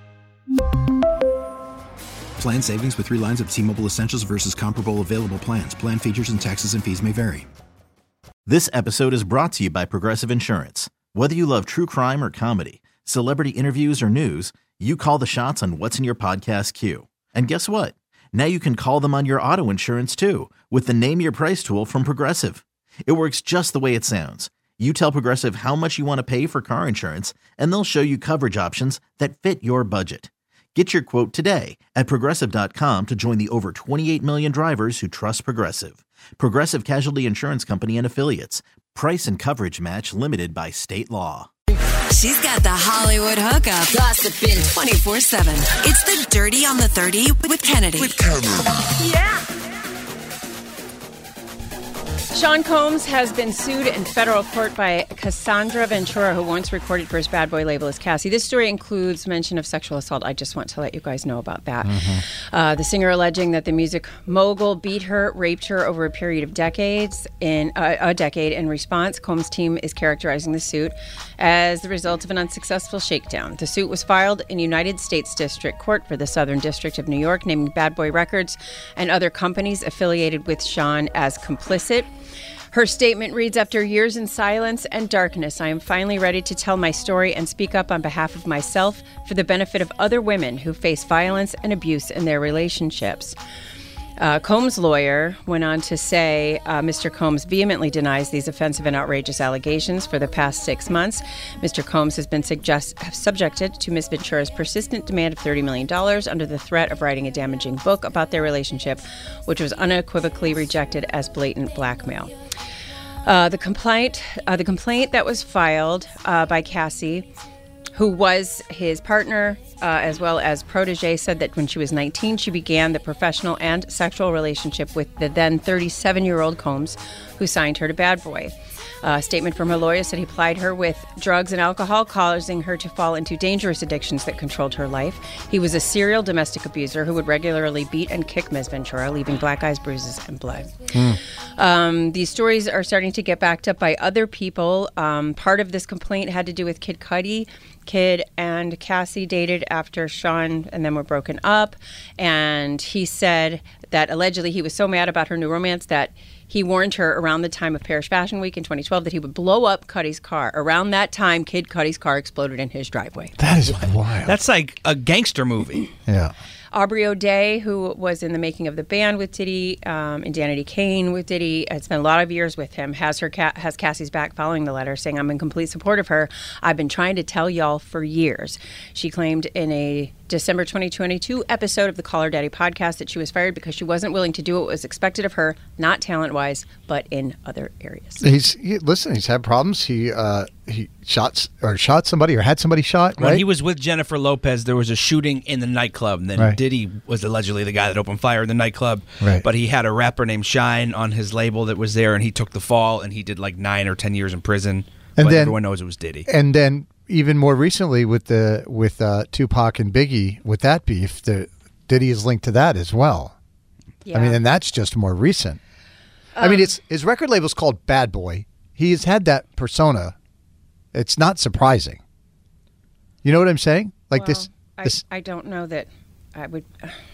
Plan savings with 3 lines of T-Mobile Essentials versus comparable available plans. Plan features and taxes and fees may vary. This episode is brought to you by Progressive Insurance. Whether you love true crime or comedy, celebrity interviews or news, you call the shots on what's in your podcast queue. And guess what? Now you can call them on your auto insurance too with the Name Your Price tool from Progressive. It works just the way it sounds. You tell Progressive how much you want to pay for car insurance, and they'll show you coverage options that fit your budget. Get your quote today at progressive.com to join the over 28 million drivers who trust Progressive. Progressive Casualty Insurance Company and Affiliates. Price and coverage match limited by state law. She's got the Hollywood hookup, gossiping 24 7. It's the Dirty on the 30 with Kennedy. With Kennedy. Yeah. Sean Combs has been sued in federal court by Cassandra Ventura, who once recorded for his bad boy label as Cassie. This story includes mention of sexual assault. I just want to let you guys know about that. Mm-hmm. Uh, the singer alleging that the music mogul beat her, raped her over a period of decades. In uh, a decade, in response, Combs' team is characterizing the suit as the result of an unsuccessful shakedown. The suit was filed in United States District Court for the Southern District of New York, naming Bad Boy Records and other companies affiliated with Sean as complicit. Her statement reads After years in silence and darkness, I am finally ready to tell my story and speak up on behalf of myself for the benefit of other women who face violence and abuse in their relationships. Uh, Combs' lawyer went on to say uh, Mr. Combs vehemently denies these offensive and outrageous allegations for the past six months. Mr. Combs has been suggest- subjected to Ms. Ventura's persistent demand of $30 million under the threat of writing a damaging book about their relationship, which was unequivocally rejected as blatant blackmail. Uh, the complaint, uh, the complaint that was filed uh, by Cassie, who was his partner uh, as well as protege, said that when she was 19, she began the professional and sexual relationship with the then 37-year-old Combs, who signed her to Bad Boy. A statement from her lawyer said he plied her with drugs and alcohol, causing her to fall into dangerous addictions that controlled her life. He was a serial domestic abuser who would regularly beat and kick Ms. Ventura, leaving black eyes, bruises, and blood. Mm. Um, these stories are starting to get backed up by other people. Um, part of this complaint had to do with Kid Cudi. Kid and Cassie dated after Sean and then were broken up. And he said that allegedly he was so mad about her new romance that he warned her around the time of Paris Fashion Week in 2012 that he would blow up Cudi's car. Around that time, Kid Cudi's car exploded in his driveway. That is wild. That's like a gangster movie. yeah. Aubrey O'Day, who was in the making of the band with Diddy, um, and Danity Kane with Diddy, had spent a lot of years with him. Has her ca- has Cassie's back following the letter, saying, "I'm in complete support of her. I've been trying to tell y'all for years." She claimed in a December 2022 episode of the Call Her Daddy podcast that she was fired because she wasn't willing to do what was expected of her, not talent wise, but in other areas. He's he, listen. He's had problems. He uh, he shot or shot somebody or had somebody shot. When right? he was with Jennifer Lopez, there was a shooting in the nightclub. And then Right. Diddy was allegedly the guy that opened fire in the nightclub. Right. But he had a rapper named Shyne on his label that was there, and he took the fall, and he did like nine or ten years in prison. And but then- everyone knows it was Diddy. and then even more recently with the with uh, Tupac and Biggie with that beef, the Diddy is linked to that as well. I mean, and that's just more recent. I Um, mean, it's his record label's called Bad Boy. He's had that persona. It's not surprising. You know what I'm saying? Like this, I, this. I don't know that I would. Uh,